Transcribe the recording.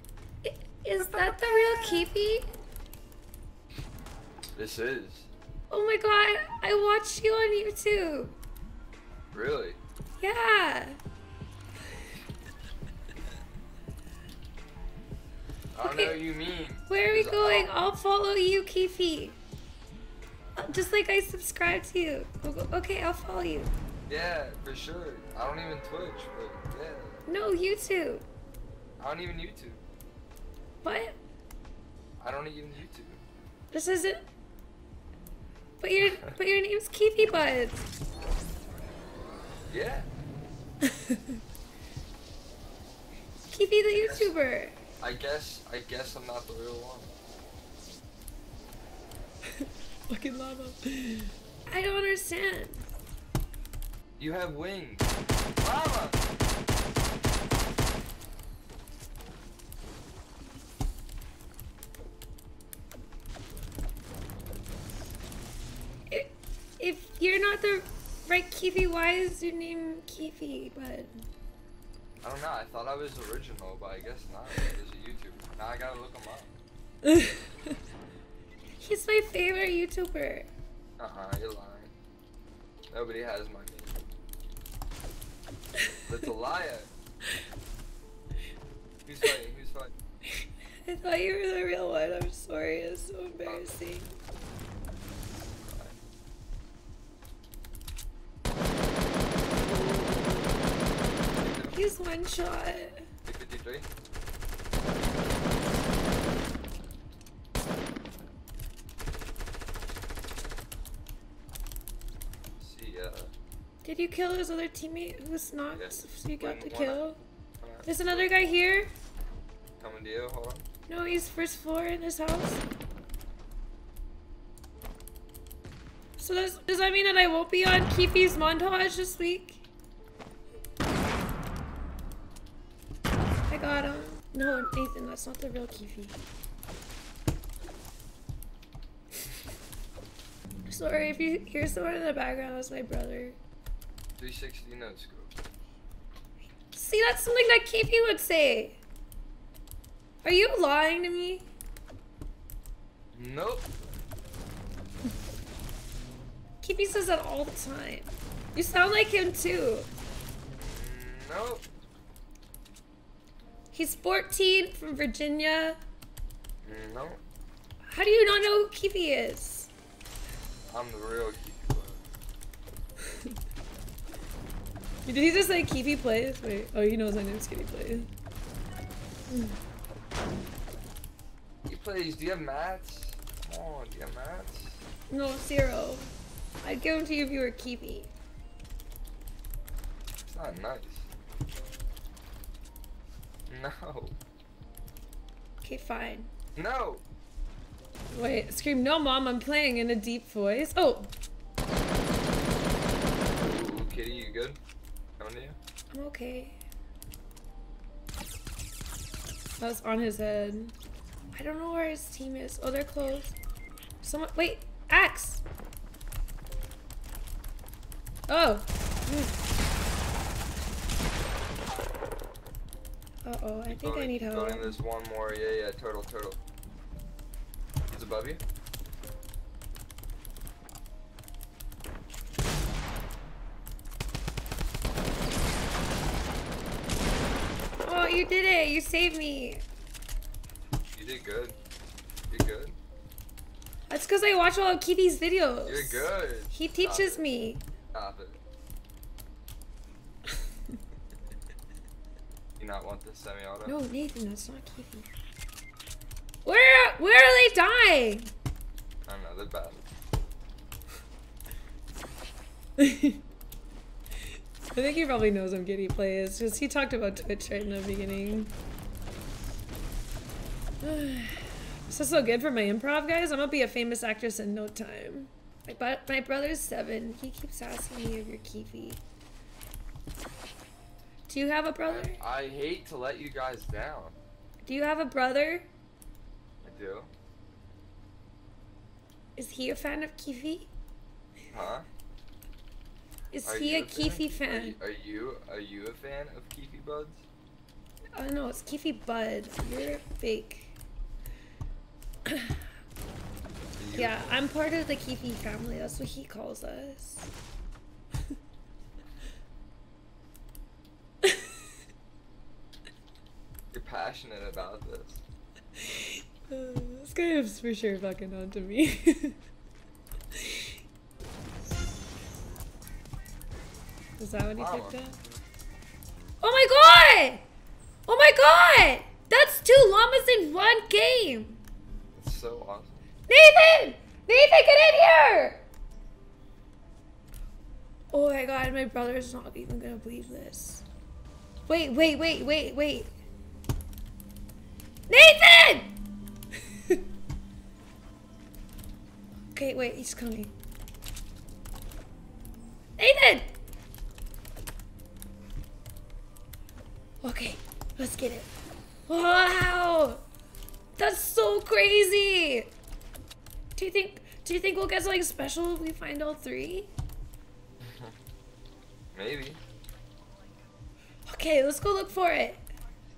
Is that the real Keefy? This is. Oh my god, I watched you on YouTube. Really? Yeah. I don't Okay. know what you mean. Where are we going? I'll- I'll follow you, Keefy. Uh, Just like I subscribe to you. Okay, I'll follow you. Yeah, for sure. I don't even Twitch, but yeah. No, YouTube. I don't even YouTube. What? I don't even YouTube. This isn't. But your but your name's Keefy Buds. Yeah. Keefy the YouTuber. I guess I guess I'm not the real one. Fucking lava. I don't understand. You have wings. Mama! I- If you're not the right Keefy, why is your name Keefy Bud? I don't know. I thought I was original, but I guess not. There's a YouTuber. Now I gotta look him up. He's my favorite YouTuber. Uh-uh, you're lying. Nobody has my name. That's a liar. Who's fighting? Who's fighting? I thought you were the real one. I'm sorry. It's so embarrassing. He's one shot. 53? See, uh, Did you kill his other teammate who was knocked? Yes. So you got the kill? There's another guy here. coming to you. Hold on. No, he's first floor in this house. So does, does that mean that I won't be on Keefy's montage this week? I got him. No, Nathan, that's not the real Keefy. Sorry if you hear someone in the background, that's my brother. 360 no scope. See, that's something that Keefy would say. Are you lying to me? Nope. Keefy says that all the time. You sound like him too. Mm, nope. He's 14 from Virginia. Mm, nope. How do you not know who Keefy is? I'm the real Did he just say Keefy plays? Wait, oh, he knows my name's Keefy plays. He plays. Do you have mats? Come on, do you have mats? No, zero. I'd give him to you if you were Keefy. It's not nice. No. Okay, fine. No. Wait, scream, no mom, I'm playing in a deep voice. Oh, Ooh, kitty, you good? To you? I'm okay. That's on his head. I don't know where his team is. Oh, they're close. Someone, wait, Axe! Oh! Uh oh, I think I need help. Building this one more. Yeah, yeah. Turtle, turtle. He's above you. You did it! You saved me! You did good. You're good. That's because I watch all of Keefy's videos. You're good. He teaches it. me. Stop it. You not want this semi-auto? No, Nathan, that's not Keefy. Where, where are they dying? I don't know. They're bad. I think he probably knows I'm Kitty plays because he talked about Twitch right in the beginning. this is so good for my improv, guys. I'm gonna be a famous actress in no time. My, but my brother's seven. He keeps asking me if you're Keefy. Do you have a brother? I hate to let you guys down. Do you have a brother? I do. Is he a fan of Keefy? Huh? Is Are he you a Keefy Are fan? you, are you are you a fan of Keefy Buds? Oh no, it's Keefy buds. You're fake. You- Yeah, I'm part of the Keefy family. That's what he calls us. You're passionate about this. Uh, this guy is for sure fucking onto me. is that what he picked up? Oh my god! Oh my god! That's two llamas in one game! It's so awesome. Nathan! Nathan, get in here! Oh my god, my brother's not even gonna believe this. Wait, wait, wait, wait, wait. Nathan! okay, wait, he's coming. Let's get it. Wow! That's so crazy! Do you think do you think we'll get something special if we find all three? Maybe. Okay, let's go look for it.